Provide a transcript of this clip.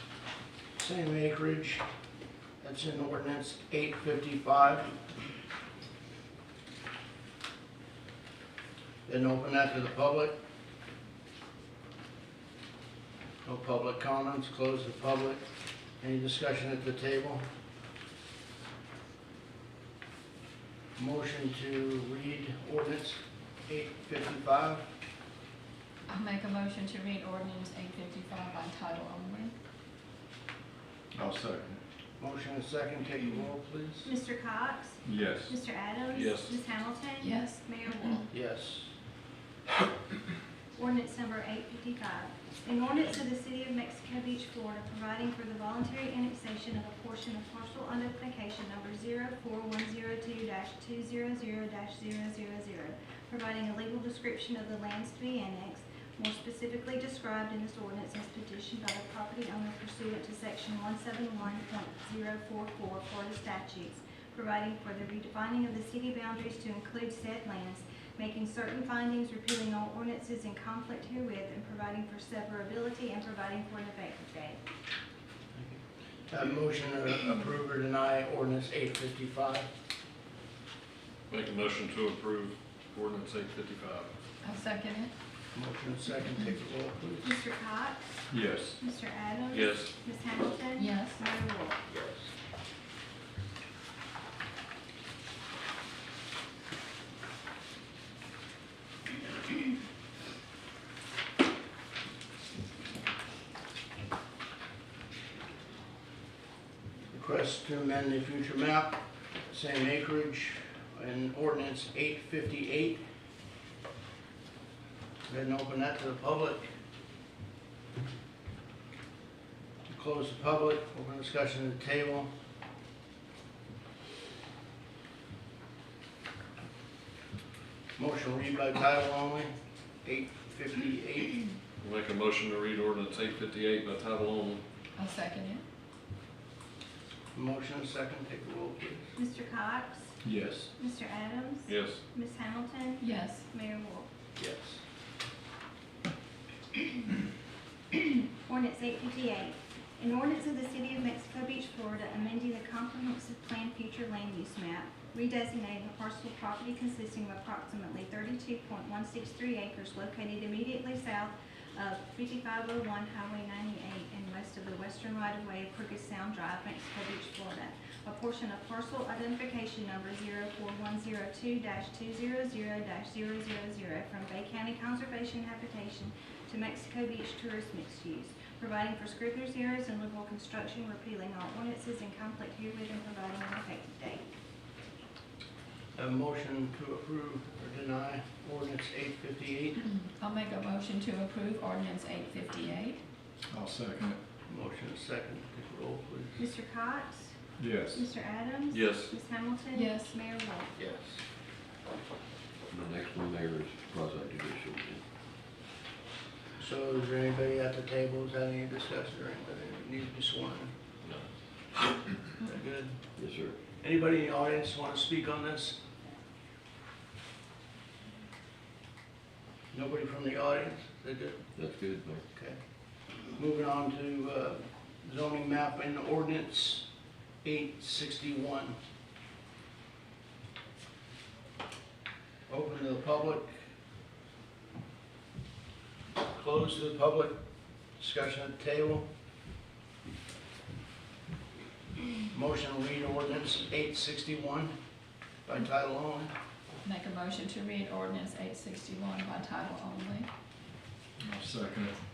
same acreage, that's in ordinance eight fifty-five. Didn't open that to the public. No public comments, close the public. Any discussion at the table? Motion to read ordinance eight fifty-five. I'll make a motion to read ordinance eight fifty-five by title only. I'll second. Motion and second, take a roll, please. Mr. Cox? Yes. Mr. Adams? Yes. Ms. Hamilton? Yes. Mayor Wolf? Yes. Ordinance number eight fifty-five. An ordinance of the City of Mexico Beach, Florida, providing for the voluntary annexation of a portion of parcel identification number zero four one zero two two zero zero 0 providing a legal description of the lands to be annexed, more specifically described in this ordinance as petitioned by the property owner pursuant to section one seven one point zero four four Florida statutes, providing for the redefining of the city boundaries to include said lands, making certain findings, repealing all ordinances in conflict herewith, and providing for severability and providing for an effective date. Have motion to approve or deny ordinance eight fifty-five. Make a motion to approve ordinance eight fifty-five. I'll second it. Motion and second, take a roll, please. Mr. Cox? Yes. Mr. Adams? Yes. Ms. Hamilton? Yes. Mayor Wolf? Yes. Request to amend the future map, same acreage, in ordinance eight fifty-eight. Go ahead and open that to the public. Close the public, open discussion at the table. Motion read by title only, eight fifty-eight. Make a motion to read ordinance eight fifty-eight by title only. I'll second it. Motion second, take a roll, please. Mr. Cox? Yes. Mr. Adams? Yes. Ms. Hamilton? Yes. Mayor Wolf? Yes. Ordinance eight fifty-eight. An ordinance of the City of Mexico Beach, Florida, amending the comprehensive plan future land use map, redesignating a parcel of property consisting of approximately thirty-two point one six three acres located immediately south of fifty-five oh one Highway ninety-eight and west of the western right-of-way of Crooked Sound Drive, Mexico Beach, Florida. A portion of parcel identification number zero four one zero two two zero zero 0 from Bay County Conservation Habitation to Mexico Beach tourist mixed use, providing for scrivener's errors and liberal construction, repealing all ordinances in conflict herewith and providing an effective date. A motion to approve or deny ordinance eight fifty-eight. I'll make a motion to approve ordinance eight fifty-eight. I'll second it. Motion second, take a roll, please. Mr. Cox? Yes. Mr. Adams? Yes. Ms. Hamilton? Yes. Mayor Wolf? Yes. The next one there is quasi judicial. So is there anybody at the table, is that any discussion or anybody that needs to be sworn? No. Is that good? Yes, sir. Anybody in the audience want to speak on this? Nobody from the audience? They did, That's good, Mayor. okay. Moving on to uh, zoning map and ordinance eight sixty-one. Open to the public. Close to the public. Discussion at the table. Motion to read ordinance eight sixty-one by title only. Make a motion to read ordinance eight sixty-one by title only. I'll second it.